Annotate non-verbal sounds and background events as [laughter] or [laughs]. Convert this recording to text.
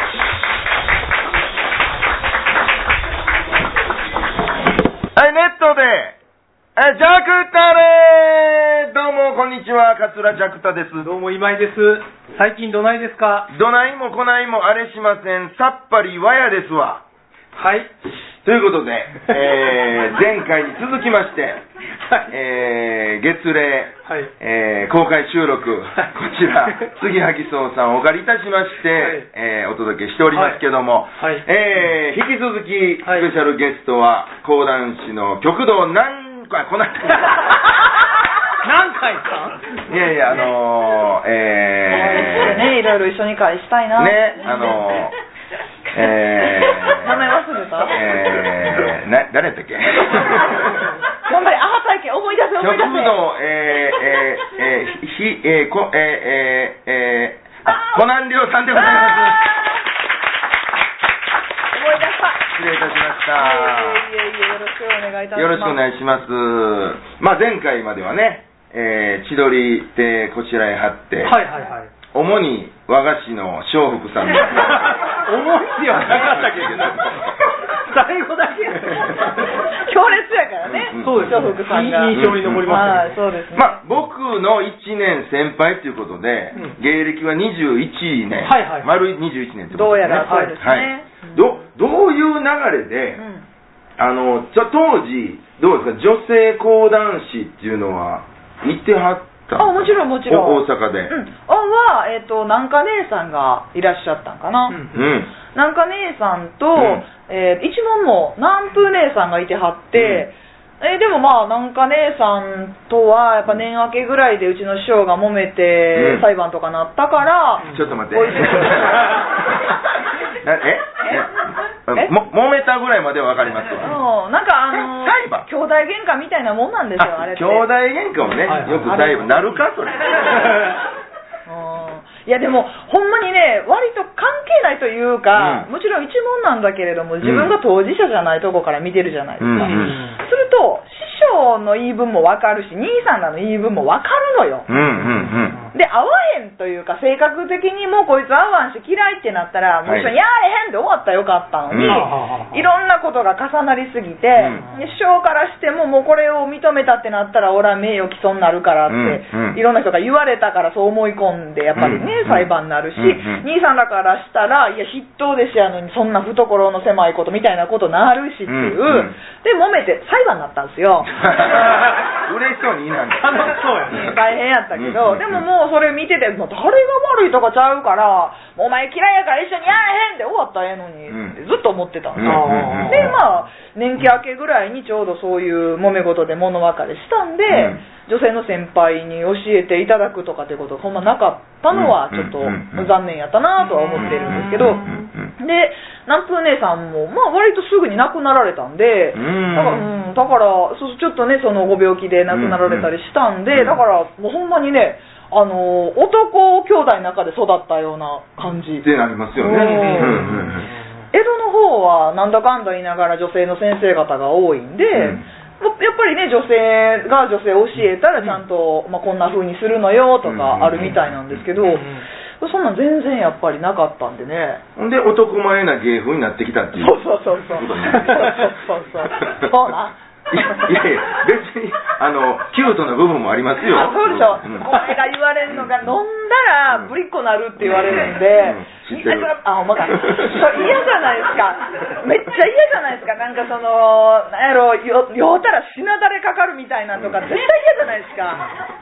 はい、ネットで、え、ジャクタレーどうも、こんにちは、桂ジャクタです。どうも今井です。最近どないですかどないもこないもあれしません、さっぱりわやですわ。はい。ということで、え [laughs] ー、前回に続きまして、はい。えー、月例、はい。えー公開収録、こち [laughs] ら、杉萩荘さんをお借りいたしまして、えーお届けしておりますけども、はいはいえー引き続き、スはいペシャルゲストは、講談師の極道なんか、こんな [laughs] 何回さんいやいや、あのー、ね、いえろいろ一緒に会したいー、な。 [laughs] ね、あのー、えー、名前忘れたえー、な、誰やったっ [laughs] け頑張れ、アハ体験、思い出せ、極思い出せ。道、えー、えー、えー、ひ、えー、こ、えー、えー、えー、ああーコナンリョウさんでございます。失礼いたしました。いえいえいえ、よろしくお願いいたします。よろしくお願いします。まあ前回まではね、えー、千鳥でこちらへ張って、はいはいはい。主に和菓子の笑福 [laughs] さんの。思いではなかったけど、最後だけ。強烈やからね、うんそうですね笑福さんが。いい印象に残りましたねはい、そうです [laughs] ね。まあ僕の1年先輩ということで、うん芸歴は21年、はいはい丸い21年ってどことうでやすねらそうですね。はい、どどういう流れで、うんあのじゃ当時どうですか女性講談師っていうのはいてはったあ、もちろんもちろん。お大阪でうん。あは、えっ、と、なんか姉さんがいらっしゃったんかな。うんうんなんか姉さんと、うんえー一門も南風姉さんがいてはって、えーでもまあなんか姉さんとはやっぱ年明けぐらいでうちの師匠が揉めうてん裁判とかなったから、ちょっと待っておいしいな [laughs] えええも揉めたぐらいまでは分かりますわうんなんかあの裁判兄弟喧嘩みたいなもんなんですよあれって兄弟喧嘩をね、はいはいよくだいぶなるかそれうんいやでもほんまにね割と関係ないというか、うんもちろん一門なんだけれども自分が当事者じゃないとこから見てるじゃないですか、うんすると師匠の言い分もわかるし兄さんらの言い分もわかるのようんうんうんで合わへんというか性格的にもうこいつ合わんし嫌いってなったらもう一緒はいにやれへんで終わったらよかったのに、うんいろんなことが重なりすぎて、うで師匠からしてももうこれを認めたってなったら俺は名誉毀損になるからって、うんうんいろんな人が言われたからそう思い込んでやっぱりね、うん裁判になるし、うんうん兄さんらからしたらいや筆頭弟子やのにそんな懐の狭いことみたいなことなるしっていう、うんうんで揉めて裁判になったんで [laughs] すよ嬉しそうに言いなんだ楽しそうやね。大変やったけうど、んうんうんでももうそれ見てて、もう誰が悪いとかちゃうから、もうお前嫌いやから一緒にやらへんで終わったらええのに、うんずっと思ってたんうでんうすんようんうんでまあ年季明けぐらいにちょうどそういう揉め事で物別れしたんで、うん女性の先輩に教えていただくとかってことがほんまなかったのはうちんょっとうんうん残念やったなとは思ってるんですけうどんうんうで南風姉さんもまあ割とすぐに亡くなられたんでだうんから,、うん、だからそうちょっとねそのご病気で亡くなられたりしたんで、うんうんだからもうほんまにねあの男兄弟の中で育ったような感じってなりますよね。うんうんうんうん江戸の方はなんだかんだ言いながら女性の先生方が多いんで、うんまやっぱりね女性が女性を教えたらちゃんと、まあ、こんな風にするのよとうんかあるみたいなんですけど、うんそんなん全然やっぱりなかったんでねほんで男前な芸風になってきたっていう。そうそうそう [laughs] そうことになってるそうそうそうそうないやいや別にあのキュートな部分もありますよ。あそうでしょ、んお前が言われるのが飲んだらぶりっ子なるって言われるんで、うん知ってるみんなあほんま [laughs] かそう嫌じゃないですかめっちゃ嫌じゃないですかなんかそのなんやろよ酔うたらしなだれかかるみたいなとか絶対嫌じゃないですか